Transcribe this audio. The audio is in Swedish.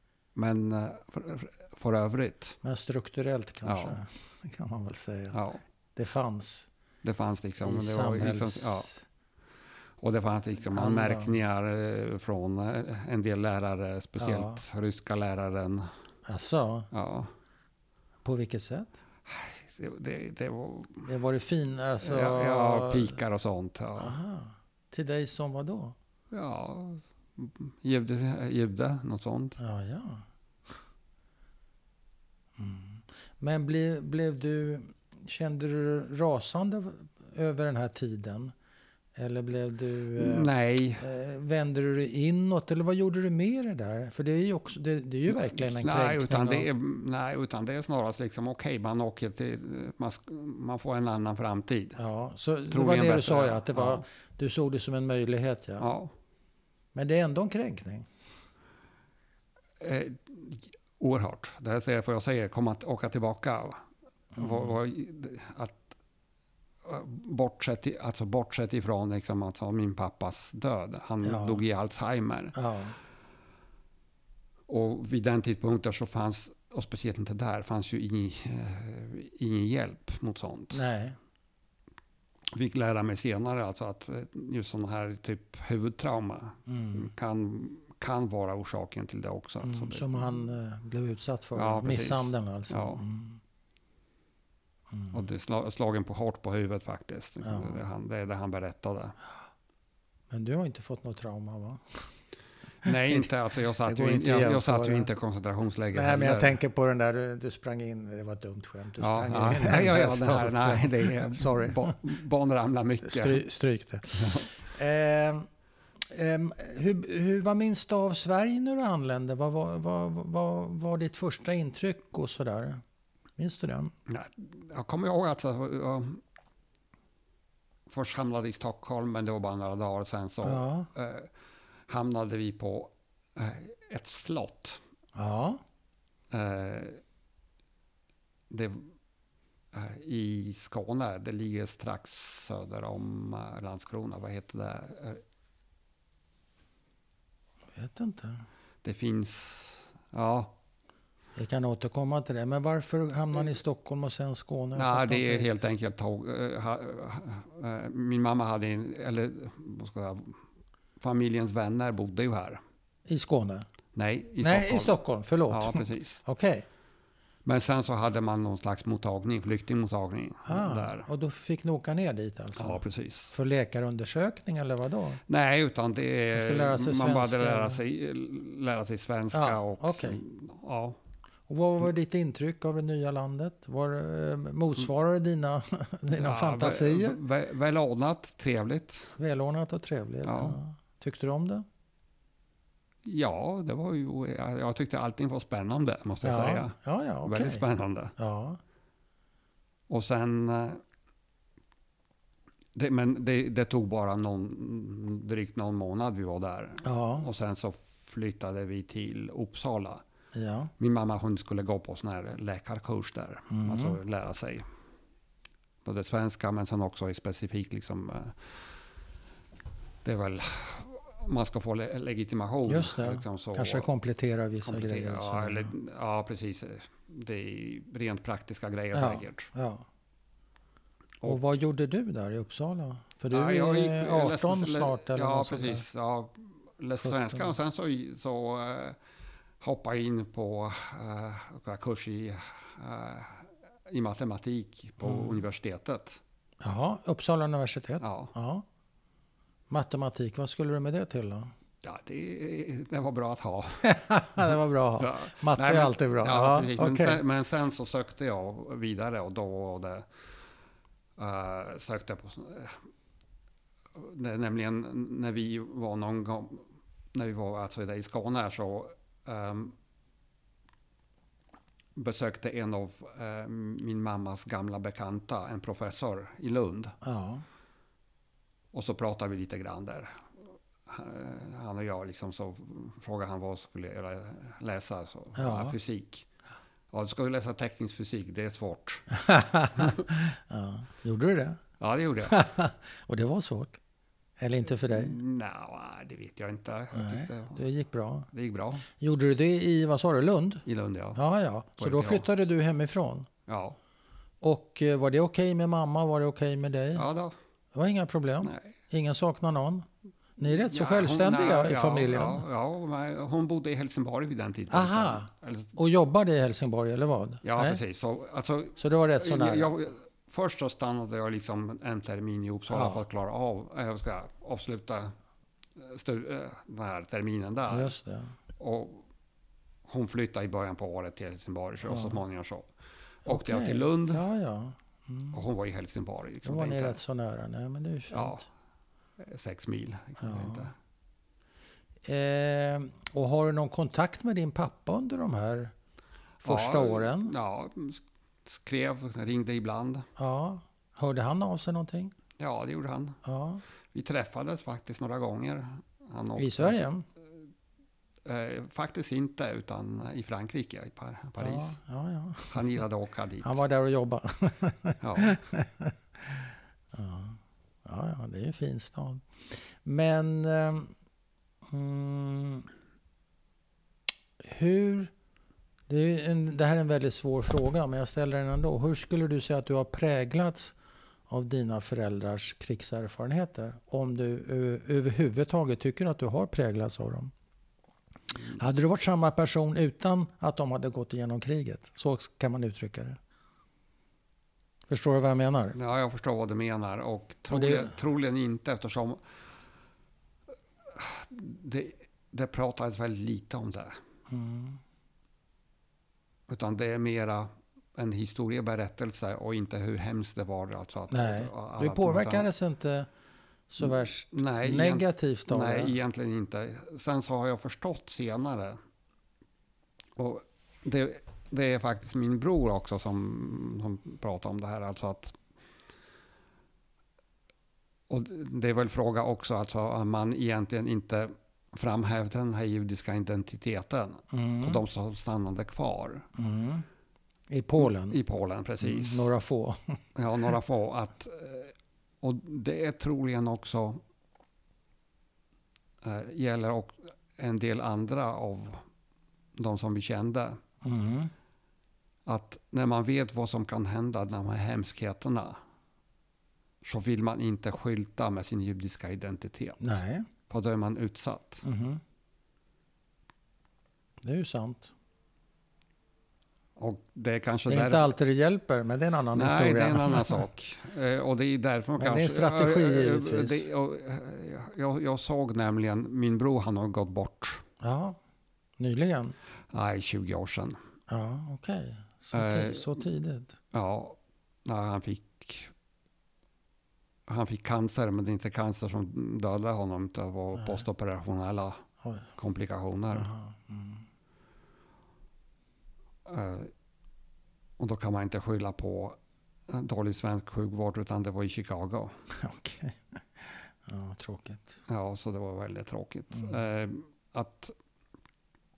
men eh, för, för- för övrigt. men strukturellt kanske. Det kan man väl säga. Ja, Det fanns det fanns liksom... i det var ju samhälls... liksom ja. Och det fanns liksom Andra. anmärkningar eh, från eh, en del lärare, speciellt ryska läraren. Alltså, Ja, på vilket sätt? Eh, det, det, det var Var det fin? Alltså, ja, ja, pikar och sånt. Ja, Aha. Till dig som var då? ja jude, jude, något sånt. Ja, ja. Mm. Men blev, blev du, kände du rasande över den här tiden? Eller blev du, eh, Nej. eh, vände du dig inåt? Eller vad gjorde du med det där? För det är ju, också, det, det är ju verkligen en nej, kränkning. utan det av- är, nej, utan det är snarast liksom okej, man åker till, man, sk- man får en annan framtid. Ja, så det Troligen var det du bättre, sa ja, att det var, ja. du såg det som en möjlighet ja. Ja. Men det är ändå en kränkning. Eh, oerhört. Det här säger, för jag säger, kom att åka tillbaka. Mm. Vad- vad- Att, bortsett, i- alltså bortsett ifrån liksom, alltså min pappas död. Han Ja. dog i Alzheimer. Ja. Och vid den tidpunkten så fanns, och speciellt inte där, fanns ju ingen, eh, ingen hjälp mot sånt. Nej. Fick lära mig senare alltså att eh, just sådana här typ huvudtrauma Mm. kan, kan vara orsaken till det också. Alltså Mm. det- Som han eh, blev utsatt för. Ja, precis. Misshandeln alltså. Ja. Mm. Mm. Och det sla- slagen på hårt på huvudet faktiskt. Ja. Det, är det han, det är det han berättade. Men du har inte fått något trauma va? Nej, inte alltså. Jag Det satt, går ju, in, inte jag, att jag satt ju jämföra. inte i koncentrationsläger Nej, men jag heller. tänker på den där du, du sprang in. Det var ett dumt skämt. Du Ja, sprang ja, in. i ja, ja, den ja, där det här, stolpen. nej, det är... Sorry. ba- Barn ramlar mycket. Stry, stryk det. Ehm, ehm, hur, hur, vad minns du av Sverige när du anlände? Vad var vad, vad, var ditt första intryck och sådär? Minns du det? Nej, jag kommer ihåg att alltså, jag först hamnade i Stockholm, men det var bara några dagar. Sen så Ja. eh, hamnade vi på eh, ett slott. Ja. Eh, det, eh, I Skåne, det ligger strax söder om eh, Landskrona. Vad heter det? Eh, Vet inte. Det finns... Ja, Jag kan återkomma till det. Men varför hamnade ni i Stockholm och sen Skåne? Jag Nej, fattar det är inte. helt enkelt tåg. eh, ha- eh, Min mamma hade en, eller vad ska jag säga, familjens vänner bodde ju här. I Skåne? Nej, i Nej, Stockholm. i Stockholm. Förlåt. Ja, precis. Okej. Men sen så hade man någon slags mottagning, flyktingmottagning Ah, där. och då fick ni åka ner dit alltså? Ja, precis. För läkarundersökning eller vad då? Nej, utan det Man är, skulle man, lära sig började svenska. lära sig, lära sig svenska. Ja, och, okej. ja. Och vad var ditt intryck av det nya landet? Var, eh, motsvarar det dina, dina ja, fantasier? Väl, väl, välordnat, trevligt. Välordnat och trevligt. Ja. Ja. Tyckte du om det? Ja, det var ju, jag jag tyckte allting var spännande, måste jag ja. säga. Ja, ja, okej. Väldigt spännande. Ja, Och sen... eh, Det, men det, det tog bara någon, drygt någon månad vi var där. ja, Och sen så flyttade vi till Uppsala. ja. Min mamma hon skulle gå på sån här läkarkurs där. Mhm. Alltså lära sig. Både svenska men sen också i specifikt liksom... eh, Det är väl... Man ska få le- legitimation. Just det. Liksom så, Kanske komplettera vissa komplettera. grejer. och Ja, sådär. eller, ja, precis. Det är rent praktiska grejer Ja. säkert. ja. Och- Och vad gjorde du där i Uppsala? För du Ja, är jag gick- jag 18 läste- lä- snart eller Ja, något sånt där. precis. Ja, läste 17. svenska och sen så, så eh, hoppade jag in på uh, kurs i, eh, i matematik på Mm. universitetet. Jaha, Uppsala universitet. Ja, Ja. Matematik, vad skulle du med det till då? ja det, det var bra att ha. det var bra. Ja. Matte Nej, är men- alltid bra. Ja, Ja, precis. okej. Men, sen, men sen så sökte jag vidare och då var det, eh, sökte jag på... Det, är nämligen när vi var någon gång, när vi var alltså där i Skåne här så ehm, besökte en av eh, min mammas gamla bekanta, en professor i Lund. Ja, Och så pratade vi lite grann där. Eh, Han och jag liksom så frågade han vad skulle jag läsa. Så, Ja. ja. Fysik. Ja, du ska ju läsa teknisk fysik, det är svårt. ja. Gjorde du det? Ja, det gjorde jag. Och det var svårt? Eller inte för Mm. dig? Nej, det vet jag inte. Jag Nej, tyckte, Det gick bra. det gick bra Gjorde du det i, vad sa du, Lund? i Lund, ja. Ja, ja. På Så då LTA. flyttade du hemifrån. Ja, Och eh, var det okej med mamma? Var det okej med dig? ja då. Det var inga problem. Nej. Ingen saknar någon. Ni är rätt så Ja, självständiga hon- i ja, familjen. Ja, ja, men hon bodde i Helsingborg vid den tidpunkten. Aha. Eller- Och jobbade i Helsingborg, eller vad? Ja, Nej? precis. Så, alltså, Så det var rätt så nära? jag, jag, först så stannade jag liksom en termin i Uppsala Ja. för att klara av, eller ska jag, avsluta eh, stu, eh, den här terminen där. Just det. Och hon flyttade i början på året till Helsingborg så, Ja. och så småningom så åkte jag Okej. till Lund Ja, ja. Mm. och hon var i Helsingborg. Då Liksom. var Det är ni inte- rätt så nära. Nej, men det är ju fint. ja, sex mil. Liksom. Det är Ja. Inte. Eh, och har du någon kontakt med din pappa under de här första ja, åren? Ja, sk- skrev, ringde ibland. Ja. Hörde han av sig någonting? Ja, det gjorde han. Ja. Vi träffades faktiskt några gånger. Han I Sverige? Eh, Eh, faktiskt inte, utan i Frankrike, i Par Paris. Ja, ja, ja. Han gillade att åka dit. Han var där och jobbade. ja. Ja, ja, ja det är ju en fin stad. Men... eh, Mm, hur... Det, är ju en, det här är en väldigt svår fråga, men jag ställer den ändå. Hur skulle du säga att du har präglats av dina föräldrars krigserfarenheter? Om du ö- överhuvudtaget tycker att du har präglats av dem. Hade du varit samma person utan att de hade gått igenom kriget? Så kan man uttrycka det. Förstår du vad jag menar? ja, jag förstår vad du menar. Och Och det- troligen, troligen inte eftersom det, det pratades väldigt lite om det. Mm. Utan det är mera en historieberättelse och inte hur hemskt det var. Alltså att, Nej, att, Du att- påverkades inte så värst Mm. Nej, egent- negativt av Nej, det? egentligen inte. Sen så har jag förstått senare. Och det, det är faktiskt min bror också som, som pratar om det här. Alltså att, och det är väl fråga också, alltså att man egentligen inte framhävde den här judiska identiteten Mm. på de som stannade kvar Mm. I Polen? i Polen. Precis. Mm, Några få? Ja, några få. Att, eh, och det är troligen också eh, gäller och en del andra av de som vi kände. Mm. Att när man vet vad som kan hända, de här hemskheterna, så vill man inte skylta med sin judiska identitet. Nej. För då är man utsatt. Mhm. Det är ju sant. Och det är kanske det är där... inte alltid det hjälper, men det är en annan Nej, historia. det är en annan sak. Eh, Och det är därför Men det är kanske... en strategi, Eh, eh, givetvis. det- och, eh, jag, jag såg nämligen, min bror han har gått bort. ja, nyligen? Nej, 20 år sedan. Ja, okej. Så, Eh, ti- så tidigt? Ja, när han fick han fick cancer, men det är inte cancer som dödade honom. Det var Nej. postoperationella Oj. komplikationer. Jaha. Mm. Eh, och då kan man inte skylla på en dålig svensk sjukvård, utan det var i Chicago. Okej. Ja, tråkigt. Ja, så det var väldigt tråkigt. Mm. Eh, att